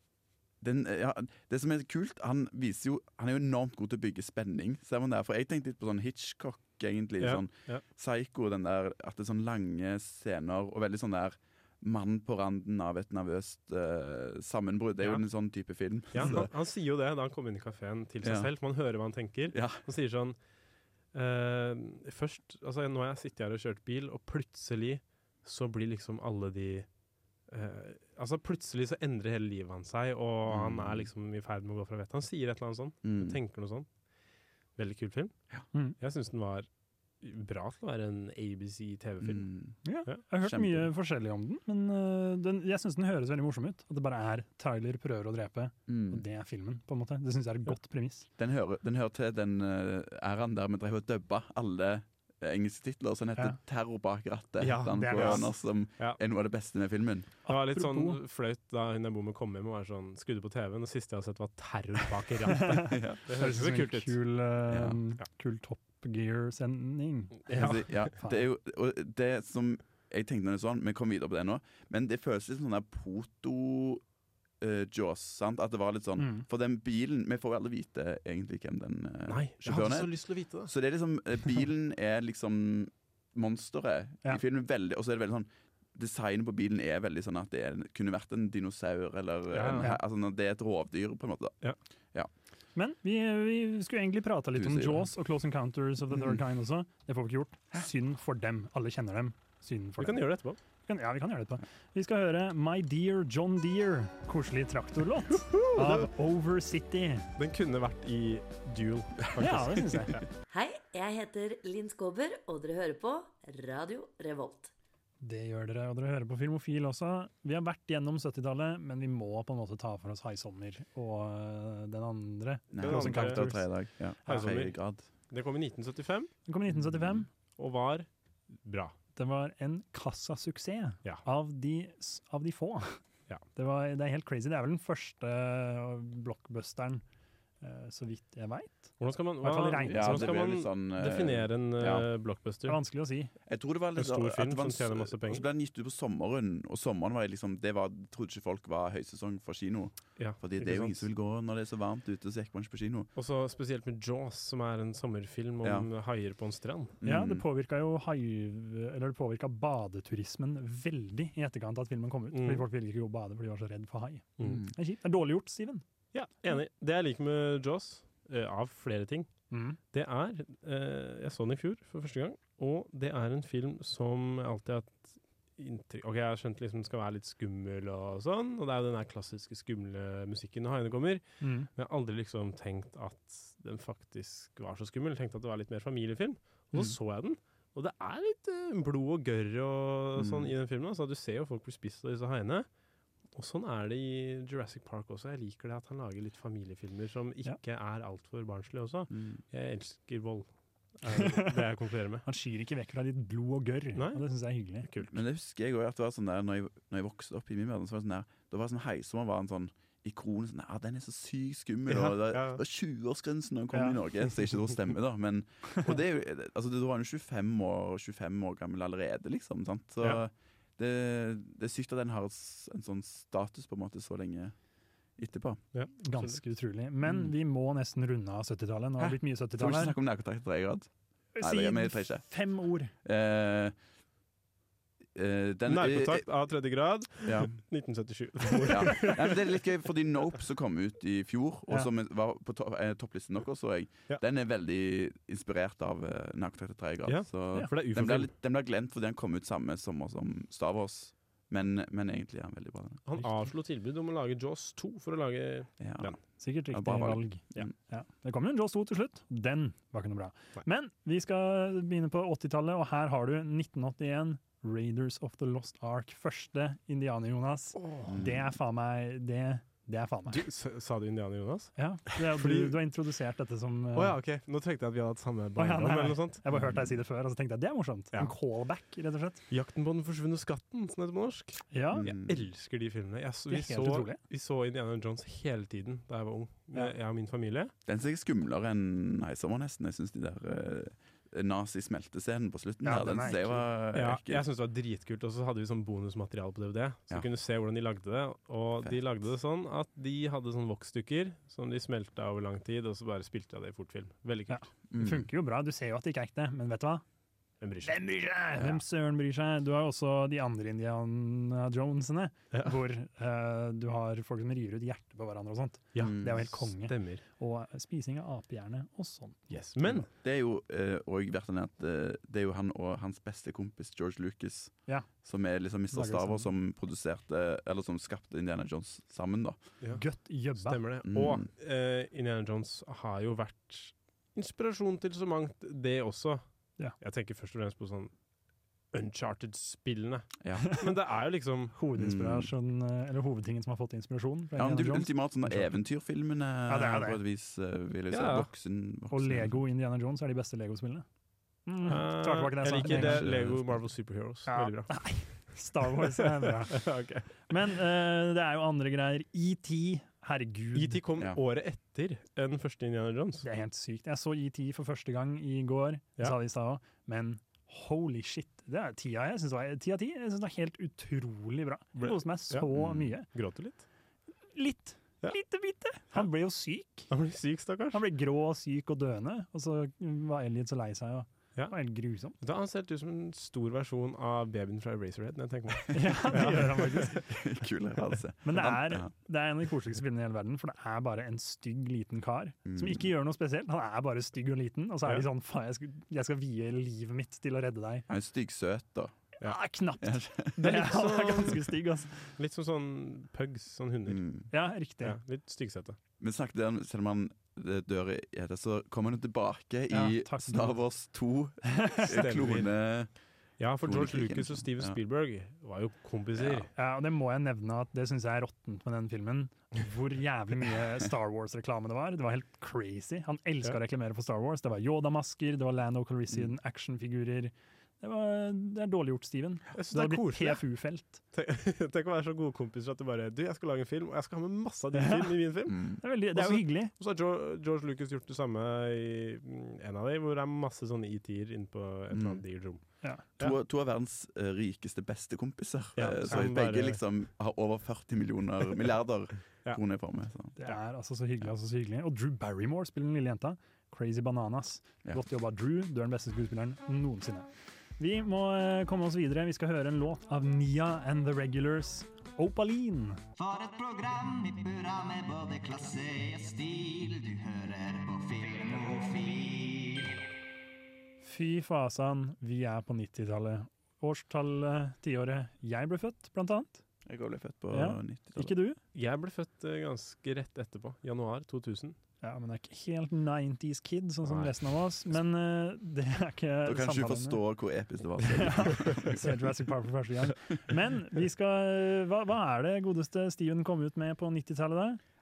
den, eh, ja, det som er kult, han viser jo Han er jo enormt god til å bygge spenning. Ser man der, for Jeg tenkte litt på sånn Hitchcock, egentlig. Ja, Sånn ja. Psycho, den der At det er sånn lange scener og veldig sånn der Mann på randen av et nervøst eh, sammenbrudd. Det er Ja. jo en sånn type film. Ja, Så- han, han sier jo det da han kommer inn i kafeen til seg Ja. selv. Man hører hva han tenker. Ja. Han sier sånn eh, Først altså, Nå har jeg sittet her og kjørt bil, og plutselig så blir liksom alle de eh, Altså Plutselig så endrer hele livet hans seg, og han Mm. er liksom i ferd med å gå fra vettet. Han sier et eller annet sånn. Mm. Tenker noe sånn. Veldig kul film. Mm. Jeg syns den var bra til å være en ABC-TV-film. Mm. Ja, Ja, jeg har hørt mye kjempe. forskjellig om den, men øh, den, jeg syns den høres veldig morsom ut. At det bare er Tyler prøver å drepe, og Mm. det er filmen. på en måte. Det syns jeg er et godt premiss. Den hører, den hører til den uh, æraen der vi drev og dubba alle eh, engelske titler. Sånn heter Ja. 'Terror bak rattet'. Ja, heter den det er på det, ass. Anders, som Ja. er noe av det beste med filmen. Det var litt Apropos- sånn flaut da hun der bommen kom hjem og var sånn skrudde på TV-en, og siste jeg har sett, var 'Terror bak rattet'. ja. Det ut høres som en jo kult ut. Kul, øh, Ja. kul Top Gear-sending. Ja. Altså, ja. Faen. Det er jo og det som jeg tenkte når jeg så den, vi kom videre på det nå, men det føles litt sånn der proto-Jaws. sant? At det var litt sånn Mm. For den bilen Vi får jo aldri vite egentlig hvem den eh, Nei, jeg sjåføren hadde er. så lyst til å vite det. Så det er liksom eh, Bilen er liksom monsteret Ja. i filmen, veldig, og så er det veldig sånn designet på bilen er veldig sånn at det er, en- kunne vært en dinosaur eller Ja, en, ja. altså, Det er et rovdyr, på en måte. da. Men vi, vi skulle egentlig prata litt om Du sier det. Jaws og Close Encounters of the Third Mm. Kind også. Det får vi ikke gjort. Synd for dem. Alle kjenner dem. Synd for Vi kan dem. gjøre det etterpå. Vi kan, ja, vi kan gjøre det etterpå. Vi skal høre My Dear John Deere, koselig traktorlåt av Over City. Den kunne vært i duel. Ja, det syns jeg. Hei, jeg heter Linn Skåber, og dere hører på Radio Revolt. Det gjør dere, og dere hører på Filmofil også. Vi har vært gjennom 70-tallet, men vi må på en måte ta for oss High Sommer og øh, den andre. Nei, altså, Den Close andre- Encounter tredje dag. Ja. Hei, Tredje Tommy. grad. Det kom i 1975 Den kom i 1975. og var bra. Det var en kassasuksess Ja. av, de, s- av de få. Ja. Det, var, det er helt crazy. Det er vel den første øh, blockbusteren, øh, så vidt jeg veit. Hvordan skal man, I hvert fall hva- regnet. Ja, hvordan det skal ble man litt sånn eh, definere en ja. eh, Det blockbuster? er vanskelig å si. Jeg tror det var En litt sånn, stor at film det var en som tjener s- masse penger. Og så ble den gitt ut på sommeren, og sommeren var liksom Det var, trodde ikke folk var høysesong for kino. Ja, Fordi ikke det er jo sant? ingen som vil gå når det er så varmt ute, så gikk man ikke på kino. Og så spesielt med Jaws, som er en sommerfilm om haier på en strand. Ja, det Mm. påvirka jo hai, eller det påvirka badeturismen veldig i etterkant av at filmen kom ut. Mm. Fordi folk ville ikke gå og bade, for de var så redd for hai. Mm. Det er kjipt. Det er dårlig gjort, Steven. Ja, enig. Det jeg liker med Jaws, eh, av flere ting, det er eh, Jeg så den i fjor for første gang, og det er en film som jeg alltid har hatt inntrykk Ok, jeg har skjønt liksom den skal være litt skummel og sånn, og det er jo den der klassiske skumle musikken når haiene kommer, Mm. men jeg har aldri liksom tenkt at den faktisk var så skummel. Tenkte at det var litt mer familiefilm. Og Mm. så så jeg den, og det er litt eh, blod og gørr og sånn Mm. i den filmen. Altså, du ser jo folk blir spist av disse haiene. Og sånn er det i Jurassic Park også. Jeg liker det at han lager litt familiefilmer som Ja. ikke er altfor barnslige også. Mm. Jeg elsker vold. Er det jeg konkluderer med. Han skyr ikke vekk fra ditt blod og gørr, Nei. og det syns jeg er hyggelig. Men det husker jeg også at det var sånn der når jeg, når jeg vokste opp i min verden, så var det sånn der Da var det sånn Heisommer var en sånn ikon sånn, ah, Den er så sykt skummel, Ja, og det, ja. det var 20-årsgrensen da den kom Ja. i Norge, så jeg ikke tror stemmer, da. Men, og det er jo Altså, da var han jo 25 år, 25 år gammel allerede, liksom, sant. Så Ja. det, det er sykt at den har s- en sånn status, på en måte, så lenge etterpå. Ja, Ganske utrolig. Men Mm. vi må nesten runde av 70-tallet. Nå har det blitt mye Skal vi 70-tall ikke her. snakke om nærkontakt i tredje grad? Nei, det- men jeg tar Si ikke. fem ord. Eh, eh, den- Nærkontakt av tredje grad, eh, Ja. 1977. ja. Nei, men det er litt gøy, fordi Nope som kom ut i fjor, og Ja. som var på to eh, topplisten deres, så jeg, Ja. den er veldig inspirert av uh, Nærkontakt til tredje grad. Ja. Så For det er Den, ble ufofilm. litt, den ble glemt fordi den kom ut samme sommer som Star Wars, men, men egentlig er den veldig bra. den. Han avslo tilbud om å lage Jaws 2 for å lage Ja. Ja. Sikkert Ja, riktig bra valg. valg. Ja. Ja. Det kom jo en Jaws 2 til slutt. Den var ikke noe bra. Nei. Men vi skal begynne på 80-tallet, og her har du 1981. Raiders of the Lost Ark. Første indianer, Jonas. Mm. Det er faen meg Det, det er faen meg. du, s- Sa du indianer, Jonas? Ja, det er, Fordi- du, du har introdusert dette som eh, Å ja, OK. Nå tenkte jeg at vi hadde hatt samme ja, barndom nei, eller nei. noe sånt. Jeg har bare hørt deg si det før, og så tenkte jeg det er morsomt. Ja. En callback, rett og slett. 'Jakten på den forsvunne skatten', som det heter på norsk. Ja, Jeg Mm. elsker de filmene. Jeg, så- Det vi, er helt så, utrolig. vi så Indiana Jones hele tiden da jeg var ung, Ja. jeg og min familie. Den som er skumlere enn Heisommer, nesten. Jeg syns de der eh, nazi-smeltescenen på slutten Ja, der, den den er synes jeg var Ja, ekkel. jeg syntes det var dritkult. Og så hadde vi sånn bonusmateriale på DVD, så Ja. vi kunne se hvordan de lagde det. Og de Fett. lagde det sånn at de hadde sånn voksstykker som de smelta over lang tid, og så bare spilte jeg det i fortfilm. Veldig kult. det Mm. funker jo bra. Du ser jo at det ikke er ekte, men vet du hva? Hvem bryr seg? Nei, Hvem søren bryr seg? Du har jo også de andre Indiana Jonesene, Ja. hvor eh, du har folk som rir ut hjertet på hverandre og sånt. Ja, Mm. Det er jo helt konge. Stemmer. Og spising av apehjerne og sånn. sånt. Yes. Men Det er jo eh, og verdt å nevne at eh, det er jo han og hans beste kompis George Lucas Ja. som er liksom Lager Mr. det Star Wars, som produserte Eller som skapte Indiana Jones sammen, da. ja. Godt jobba. Stemmer det. Mm. Og eh, Indiana Jones har jo vært inspirasjon til så mangt, det også. Ja. Jeg tenker først og fremst på sånn Uncharted-spillene. Ja. Men Mm. det er jo liksom Hovedinspirasjon, eh, eller hovedtingen som har fått inspirasjon fra Ja, men Indiana de Jones. ultimate sånne Sure. eventyrfilmene Ja, det er det. på et vis, eh, vil jeg si. Ja, ja. Voksen, voksen. Og Lego Indiana Jones er de beste Lego-spillene. Mm. Eh, tar tilbake det jeg jeg sa. liker det. Kanskje- Lego Marvel Superheroes. Ja. Veldig bra. Star Wars er bra. Ok. Men eh, det er jo andre greier. ET, herregud. ET E kom Ja. året etter den første Indiana Jones. Det er helt sykt. Jeg så ET for første gang i går, Ja. jeg sa det i stad òg, men holy shit. Det er ti av jeg synes det var- ti av ti. Jeg syns det var helt utrolig bra. Jeg Ble- koste meg så Ja. Mm. mye. Gråt du litt? Litt. Ja. Lite bitte. Han ble jo syk. Han blir syk, stakkars. Han ble grå og syk og døende, og så var Elliot så lei seg. Og Ja. Det var helt grusomt. Da han ser ut som en stor versjon av babyen fra Eraserhead. Når jeg tenker meg. om. Ja, det gjør han faktisk. Kul referanse. Men det er, Ja. det er en av de koseligste filmene i hele verden, for det er bare en stygg liten kar som ikke gjør noe spesielt. Han er bare stygg og liten, og så er de Ja. sånn faen, jeg, skal- jeg skal vie livet mitt til å redde deg. Han er styggsøt, da. Ja. Ah, knapt. Ja. Det er, han er sånn- ganske stygg, altså. Litt som sånn pugs, sånn hunder. Mm. Ja, riktig. Ja, litt styggsete. Men snakket om, selv om han eh, dør i i det, så kommer han jo tilbake i Ja, takk. Star Wars 2. eh, Klone Ja, for George Hodekikken. Lucas og Steven Ja. Spielberg var jo kompiser. Ja, og det må jeg nevne at det syns jeg er råttent med den filmen. Hvor jævlig mye Star Wars-reklame det var. Det var helt crazy. Han elska å reklamere for Star Wars. Det var Yoda-masker, det var Lando Calrissian, actionfigurer. Det, var, det er dårlig gjort, Steven. Jeg synes Det det hadde er blitt koselig. PFU-felt. Tenk tenk å være så gode kompiser at du bare Du, jeg skal lage en film, og jeg skal ha med masse av din film i min film. Mm. Det er, veldig, det er Også- jo hyggelig. Og så har Jo- George Lucas gjort det samme i mm, en av dem, hvor det er masse sånn sånne ET-er inne på et eller Mm. annet digert rom. To, to av verdens eh, rikeste bestekompiser. Ja, eh, så som bare- begge liksom har over 40 millioner milliarder Ja. kroner i formue. så. Det er altså så hyggelig, altså så hyggelig. Og Drew Barrymore spiller den lille jenta. Crazy Bananas. Ja. Godt jobba, Drew. Du er den beste skuespilleren noensinne. Vi må eh, komme oss videre. Vi skal høre en låt av Nia and The Regulars, Opaline. For et program i burra med både klasse og stil. Du hører på Filmofil. Fy fasan, vi er på 90-tallet. Årstallet, tiåret jeg ble født, blant annet. Jeg ble født på Ja. 90-tallet. Ikke du? Jeg ble født eh, ganske rett etterpå. Januar 2000. Ja, men det er ikke helt 90s kid, sånn som Nei. resten av oss. Men eh, det er ikke Da kan ikke du forstå hvor episk det var. selv. Se Jurassic Park for første gang. Men vi skal, eh, hva, hva er det godeste Steven kom ut med på 90-tallet da?